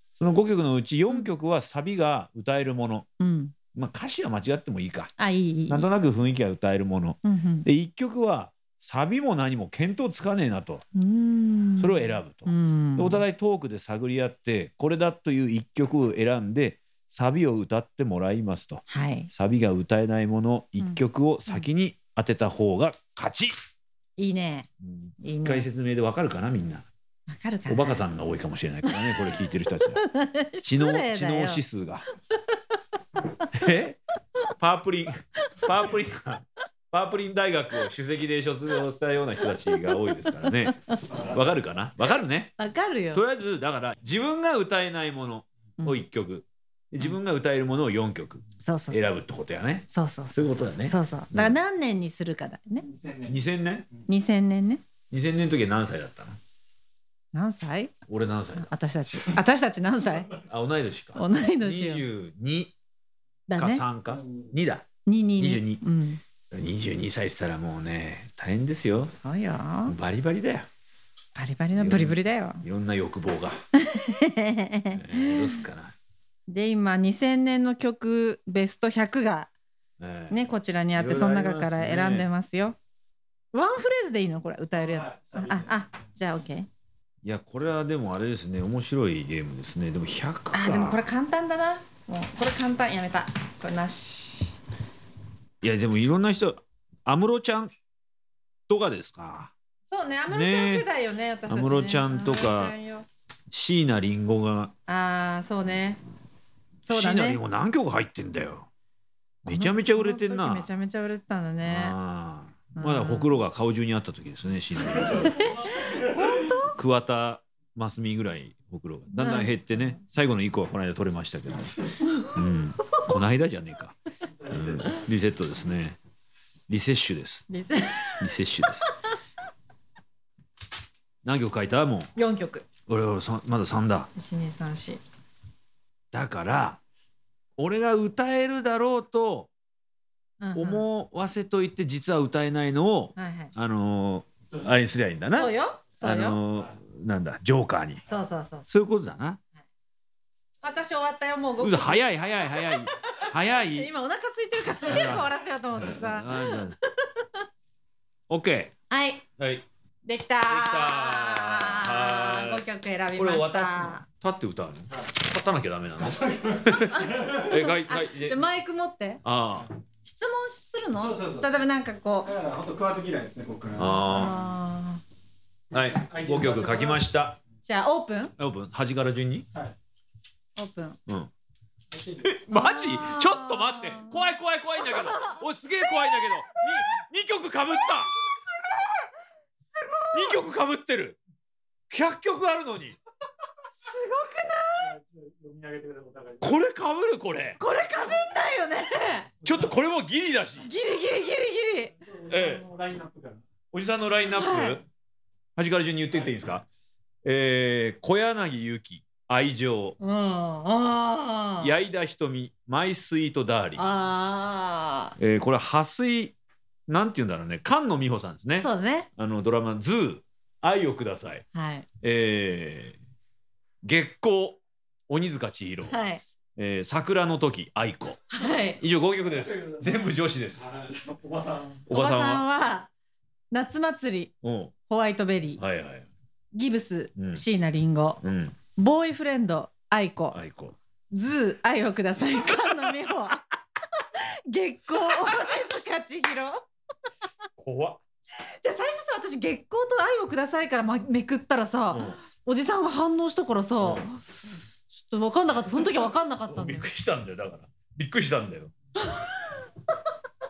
その5曲のうち4曲はサビが歌えるもの、うんまあ、歌詞は間違ってもいいかあいいいいいいなんとなく雰囲気が歌えるものうんで1曲はサビも何も見当つかねえなとうんそれを選ぶと、うんでお互いトークで探り合ってこれだという1曲を選んでサビを歌ってもらいますとはいサビが歌えないもの1曲を先に当てた方が勝ち、いいねうんいい一ね回説明でわかるかなみんなわかるかなおバカさんが多いかもしれないからねこれ聞いてる人たちは 知能失礼知だ能よ指数が えパープリンパープリンがパープリン大学を首席で卒業したような人たちが多いですからねわかるかなわかるねわかるよとりあえずだから自分が歌えないものを1曲、自分が歌えるものを4曲そうそうそう選ぶってことやねそうそうそういうことだねそうそうだから何年にするかだよね2000年2000年ね2000年の時は何歳だったの何歳俺何歳だ 私たち私たち何歳あ同い年か同い年よ22だかね3か2だ二二22うん22歳したらもうね大変ですよそうよバリバリだよバリバリのブリブリだよいろんな欲望が、え ーどうすっかな、で今2000年の曲ベスト100がえーねこちらにあっいてろいそろあのりますね中から選んでますよワンフレーズでいいのこれ歌えるやつああじゃあ OK いやこれはでもあれですね面白いゲームですねでも100かあでもこれ簡単だなもうこれ簡単やめたこれなしいやでもいろんな人安室ちゃんとかですかそうね安室ちゃん世代よね私たちね安室ちゃんとか安室ちゃんよ椎名林檎がああそうねそう椎だ名林ね檎何曲入ってんだよめちゃめちゃ売れてんこのな時めちゃめちゃ売れてたんだねああうんまだほくろが顔中にあった時ですね、新年。桑田真澄ぐらいほくろがだんだん減ってね、最後の一個はこの間取れましたけど、うん、この間じゃねえか、うんリセットですね。リセッシュです。リセリセッシュです。何曲書いたもう4曲俺俺さんまだ3だ。 1234だから俺が歌えるだろうと思わせといて実は歌えないのをはいはいあのーあれにすりゃいいんだな。そうよそあうよ、のーなんだジョーカーに。そうそうそうそういうことだな。私終わったよもうう5わ曲早い早い早い早 い。今お腹空いてるから早く終わらせようと思ってさオッケはいー。はい。できたーできたーはーい5曲選びこまれし私た立って歌うの。立たなきゃダメなの。えはいはい。でじゃあマイク持ってああ質問するのそうそうそう例えばなんかこうだから本当食わず嫌いですね僕らは。ああーあはい。五曲書きました。じゃあオープンオープン端から順に。オープンうん。美味しいマジちょっと待って怖い怖い怖いんだけどおすげえ怖いんだけどに2曲かぶった2曲かぶってる100曲あるのに読み上げてくださいお互い。これかぶるこれこれかぶんないよねちょっとこれもギリだしギリギリギリギリええおじさんのラインナップから。おじさんのラインナップ、は端から順に言っていっていいですか、えー、小柳ゆき愛情うんあー矢井田瞳マイスイートダーリン、あえー、これ破水なんて言うんだろうね菅野美穂さんですーねそうだねあのドラマ「ズー愛をください」はいえー月光鬼塚千尋、はいえー桜の時愛子はい以上5曲です全部女子ですおばさん。おばさんおばさんはは夏祭りうんホワイトベリー、はいはいギブス、うん椎名林檎うんボーイフレンド愛子、愛子ズー愛をください菅野美 穂月光大塚千尋じゃあ怖っ、最初さ私月光と愛をくださいからまめくったらさ、うおじさんが反応したからさ、うんちょっと分かんなかったその時は分かんなかったん、んだびっよくりしたんだよだからびっくりしたんだよ、